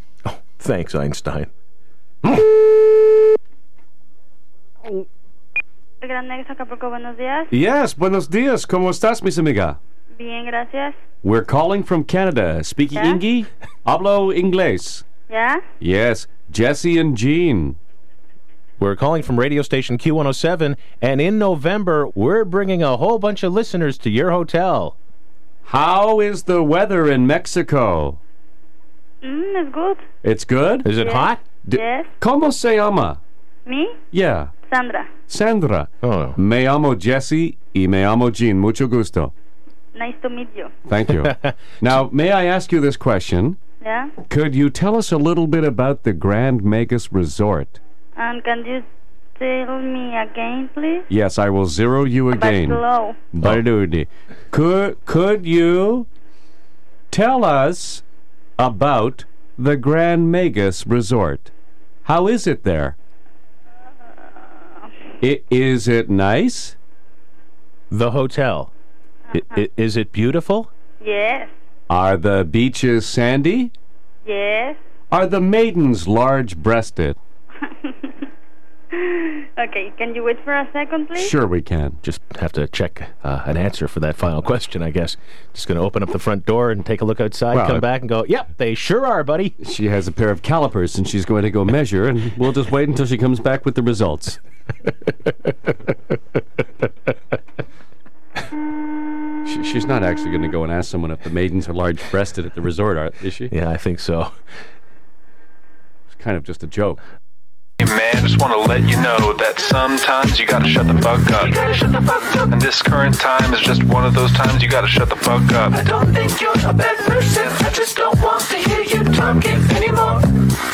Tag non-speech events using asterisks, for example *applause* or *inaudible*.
Oh, Thanks, Einstein. Gran Nexo Acapulco, buenos días. Yes, buenos dias. ¿Cómo estás, mis amiga? Bien, gracias. We're calling from Canada. Speaking Yeah? Ingi? Hablo inglés. ¿Ya? Yes, Jesse and Jean. *laughs* We're calling from radio station Q107, and in November, we're bringing a whole bunch of listeners to your hotel. How is the weather in Mexico? Mm, it's good. It's good? Is it Yeah. hot? D- yes. ¿Cómo se llama? Me, Yeah, Sandra. Sandra. Oh, Me llamo Jesse y me llamo Jean. Mucho gusto. Nice to meet you. *laughs* Thank you. now, may I ask you this question? Yeah. Could you tell us a little bit about the Grand Magus Resort? And can you tell me again, please? Yes, I will zero you again. Hello. Barudi. Could could you tell us about the Grand Magus Resort? How is it there? I, is it nice? the hotel. I- I- is it beautiful? Yes. Are the beaches sandy? Yes. *laughs* Are the maidens large-breasted? Okay, can you wait for a second, please? Sure, we can. Just have to check uh, an answer for that final question, I guess. Just going to open up the front door and take a look outside, Well, come it- back and go, yep, they sure are, buddy. She has a pair of calipers, and she's going to go measure, and we'll just wait until she comes back with the results. She- She's not actually going to go and ask someone if the maidens are large-breasted at the resort, are, is she? Yeah, I think so. It's kind of just a joke. Hey, man, just want to let you know that sometimes you gotta shut the fuck up. And this current time is just one of those times you gotta shut the fuck up. I don't think you're a bad person. I just don't want to hear you talking anymore.